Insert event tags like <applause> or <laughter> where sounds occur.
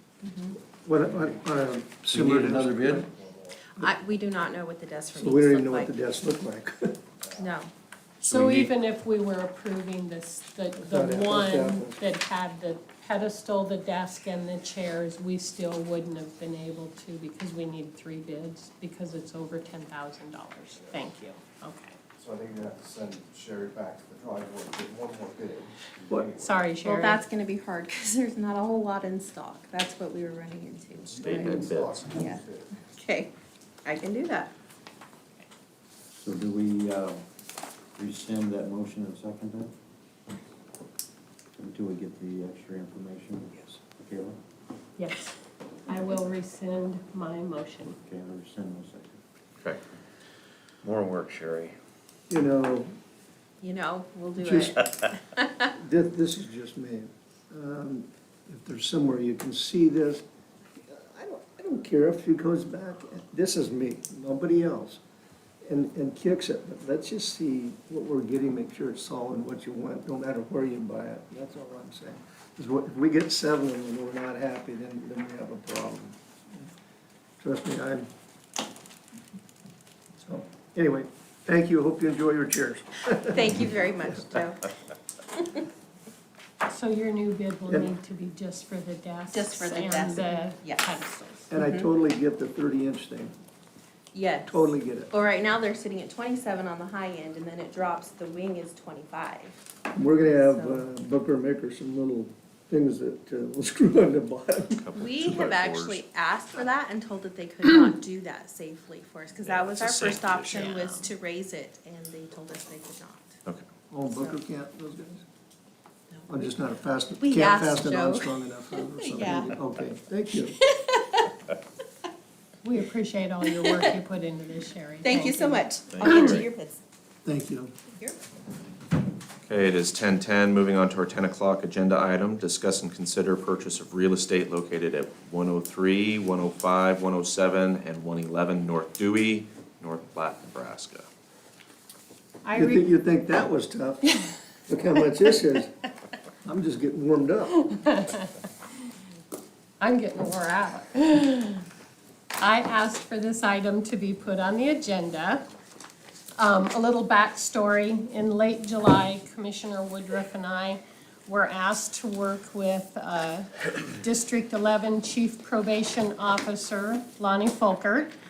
What, what, uh, Do you similar need to. another bid? I, we do not know what the desks from So we don't Eames even know look what the like. desks look like. <laughs> No, So we need- even if we were approving this, the, the thought it- one okay. that had the pedestal, the desk and the chairs, we still wouldn't have been able to because we need three bids because it's over ten thousand dollars. Thank you, okay. So I think you have to send Sherry back to the drawing board, get one more bidding. What? Sorry, Sherry. well, that's gonna be hard, <laughs> cause there's not a whole lot in stock, that's what we were running into. They did bids. Yeah. Okay, I can do that. So do we, uh, rescind that motion and second it? Until we get the extra information? Yes. Kayla? Yes, I will rescind my motion. Kayla, rescind the second. Okay. More work, Sherry. You know, You know, we'll do Just- it. this, this is just me. Um, If there's somewhere you can see this, I don't, I don't care if he goes back, this is me, nobody else, and, and kicks it, but let's just see what we're getting, make sure it's solid, what you want, no matter where you buy it, that's all I'm saying. 'Cause what- if we get seven and we're not happy, then, then we have a problem. Trust me, I'm, so, anyway, thank you, hope you enjoy your chairs. Thank you very much, <laughs> Joe, So your new bid will Yeah. need to be just for the desks Just for the and desk, the yes. pedestals. And I totally get the thirty-inch thing, yes. totally get it. Well, right now they're sitting at twenty-seven on the high end, and then it drops, the wing is twenty-five. We're gonna have uh, Booker make her some little things that uh, <laughs> will screw on the bottom. Couple We two by have fours. actually asked for that and told that they could not do that safely for us, cause Yeah, that was it's a our first safety option issue. was to raise it, and they told us they could not. Okay. Oh, Booker can't, those guys? No. I'm just not a fast, We can't asked fasten on Joe. strong enough or something. Yeah. Okay, thank you. We appreciate all your work you put into this, Sherry. Thank you so much. Thank I'll you. get you your bids. Thank you. Here. Okay, it is ten ten, moving on to our ten o'clock agenda item, discuss and consider purchase of real estate located at 103, 105, 107, and one eleven North Dewey, North Platte, Nebraska. I You think, re- you think that was tough? Look how much this is. I'm just getting warmed up. I'm getting wore out. I asked for this item to be put on the agenda. Um, a little backstory, in late July, Commissioner Woodruff and I were asked to work with, uh, District Eleven Chief Probation Officer Lonnie Folkert